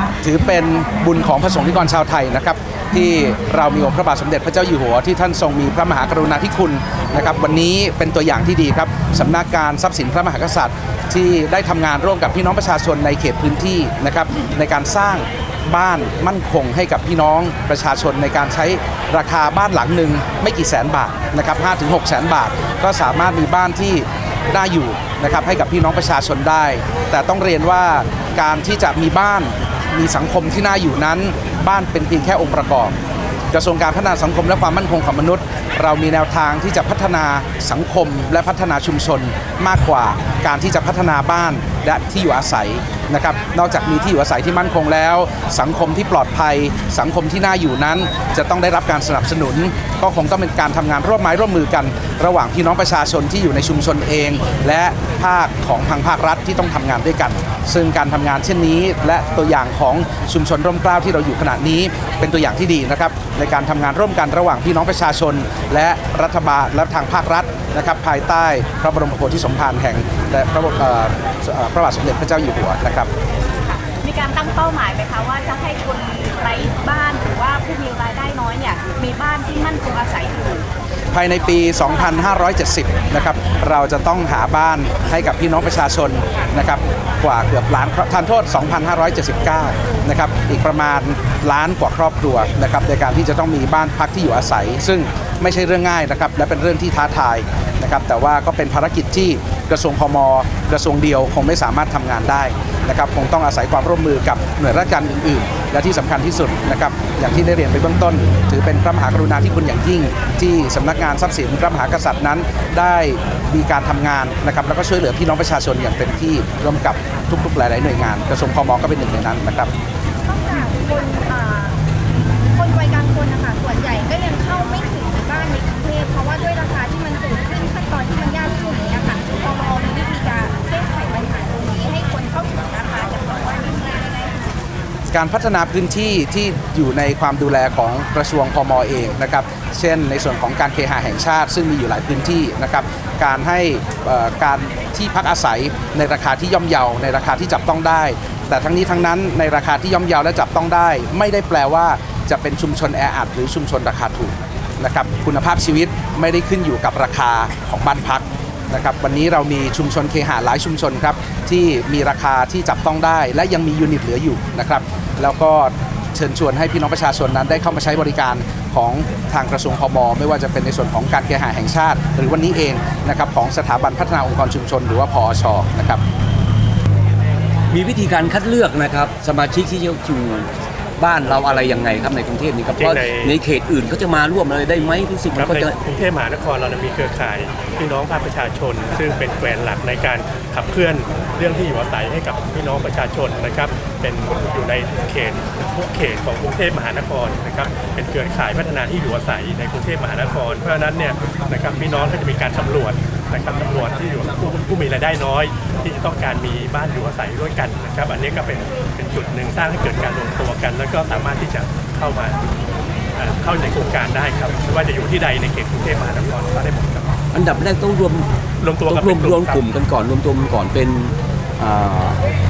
ถือเป็นบุญของพระสงฆ์นิกรชาวไทยนะครับ ที่เรามีองค์พระบาทสมเด็จพระเจ้าอยู่หัวที่ท่านทรงมีพระมหากรุณาธิคุณนะครับวันนี้เป็นตัวอย่างที่ดีครับสำนักการทรัพย์สินพระมหากษัตริย์ ที่ได้ทำงานร่วมกับพี่น้องประชาชนในเขตพื้นที่นะครับในการสร้างบ้านมั่นคงให้กับพี่น้องประชาชนในการใช้ราคาบ้านหลังหนึ่งไม่กี่แสนบาทนะครับ5ถึง6แสนบาท ก็สามารถมีบ้านที่ได้อยู่นะครับให้กับพี่น้องประชาชนได้ แต่ต้องเรียนว่าการที่จะมีบ้านมีสังคมที่น่าอยู่นั้น บ้านเป็นเพียงแค่องค์ประกอบ กระทรวงการพัฒนาสังคมและความมั่นคงของมนุษย์ เรามีแนวทางที่จะพัฒนาสังคมและพัฒนาชุมชนมากกว่า การที่จะพัฒนาบ้านและที่อยู่อาศัยนะครับ นอกจากมีที่อยู่อาศัยที่มั่นคงแล้ว สังคมที่ปลอดภัย สังคมที่น่าอยู่นั้น จะต้องได้รับการสนับสนุน ก็คงต้องเป็นการทำงานร่วมไม้ร่วมมือกัน ระหว่างพี่น้องประชาชนที่อยู่ในชุมชนเอง และภาคของทางภาครัฐที่ต้องทำงานด้วยกัน ซึ่งการทำงานเช่นนี้ และตัวอย่างของชุมชนร่มเกล้าที่เราอยู่ขณะนี้ เป็นตัวอย่างที่ดีนะครับในการทำงานร่วมกันระหว่างพี่น้องประชาชน และรัฐบาลและทางภาครัฐนะครับภายใต้พระบรมโพธิสมภารแห่งและพระบรมเอ่อเอ่อพระบาทสมเด็จพระเจ้าอยู่หัวนะครับมีการตั้งเป้าหมายไหมคะว่าจะให้คนไร้บ้านหรือว่าผู้มีรายได้น้อยเนี่ยมีบ้านที่มั่นคงอาศัยอยู่ภายในปี 2570 นะครับ เราจะต้องหาบ้านให้กับพี่น้องประชาชนนะครับ กว่าเกือบล้านทานโทษ 2,579 นะครับ อีกประมาณล้านกว่าครอบครัวนะครับ ในการที่จะต้องมีบ้านพักที่อยู่อาศัย ซึ่งไม่ใช่เรื่องง่ายนะครับ และเป็นเรื่องที่ท้าทาย นะครับแต่ว่าก็เป็นภารกิจที่กระทรวงพม กระทรวงเดียวคงไม่สามารถทำงานได้นะครับคงต้องอาศัยความร่วมมือกับหน่วยราชการอื่น ๆ และที่สำคัญที่สุดนะครับอย่างที่ได้เรียนไปเบื้องต้น ถือเป็นพระมหากรุณาธิคุณอย่างยิ่ง ที่สำนักงานทรัพย์สินพระมหากษัตริย์นั้นได้มีการทำงานนะครับแล้วก็ช่วยเหลือพี่น้องประชาชนอย่างเต็มที่ร่วมกับทุกๆ หลาย ๆ หน่วยงาน กระทรวงพมก็เป็นหนึ่งในนั้นนะครับคนคนวัยกลางคนนะคะส่วนใหญ่ก็ยังเข้าไม่ถึงบ้านในกรุงเทพเพราะว่าด้วยราคา การพัฒนาพื้นที่ที่อยู่ในความดูแลของกระทรวงพมเองนะครับ เช่น ในส่วนของการเคหะแห่งชาติ ซึ่งมีอยู่หลายพื้นที่นะครับ การให้การที่พักอาศัยในราคาที่ย่อมเยาในราคาที่จับต้องได้ แต่ทั้งนี้ทั้งนั้นในราคาที่ย่อมเยาและจับต้องได้ ไม่ได้แปลว่าจะเป็นชุมชนแออัดหรือชุมชนราคาถูกนะครับคุณภาพชีวิตไม่ได้ขึ้นอยู่กับราคาของบ้านพักนะครับวันนี้เรามีชุมชนเคหะหลายชุมชนครับที่มีราคาที่จับต้องได้ และยังมียูนิตเหลืออยู่นะครับ แล้วก็เชิญชวนให้พี่น้องประชาชนนั้นได้เข้ามาใช้บริการของทางกระทรวงพมไม่ว่าจะเป็นในส่วนของการเคหะแห่งชาติ หรือวันนี้เองนะครับของสถาบันพัฒนาองค์กรชุมชน หรือว่าพอชนะครับมีวิธีการคัดเลือกนะครับสมาชิกที่จะอยู่บ้านเราอะไรยังไงครับในกรุงเทพนี่ครับเพราะในในเขตอื่นเขาจะมาร่วมอะไรได้ไหมรู้สึกคมัรับนก็ในจะกรุงเทพมหานครเรามีเครือข่ายพี่น้องภาคประชาชน ซึ่งเป็นแกนหลักในการขับเคลื่อน เรื่องที่อยู่อาศัยให้กับพี่น้องประชาชนนะครับ เป็นอยู่ในเขตทุกเขตของกรุงเทพมหานครนะครับ เป็นเครือข่ายพัฒนาที่อยู่อาศัยในกรุงเทพมหานคร เพราะฉะนั้นเนี่ยนะครับพี่น้องก็จะมีการสำรวจนะครับสำรวจที่อยู่ผู้ผู้มีรายได้น้อย ที่จะต้องการมีบ้านอยู่อาศัยด้วยกันนะครับ อันนี้ก็เป็นเป็นจุดหนึ่งสร้างให้เกิดการรวมตัวกัน แล้วก็สามารถที่จะเข้ามาเข้าในโครงการได้ครับไม่ว่าจะอยู่ที่ใดในเขตกรุงเทพมหานครก็ได้หมด อันดับแรกต้องรวมรวมตัวต้กัอนงรวมเป็นรวมคกลุ่มกันก่อนรวมตัวกันก่อนเป็นอ่า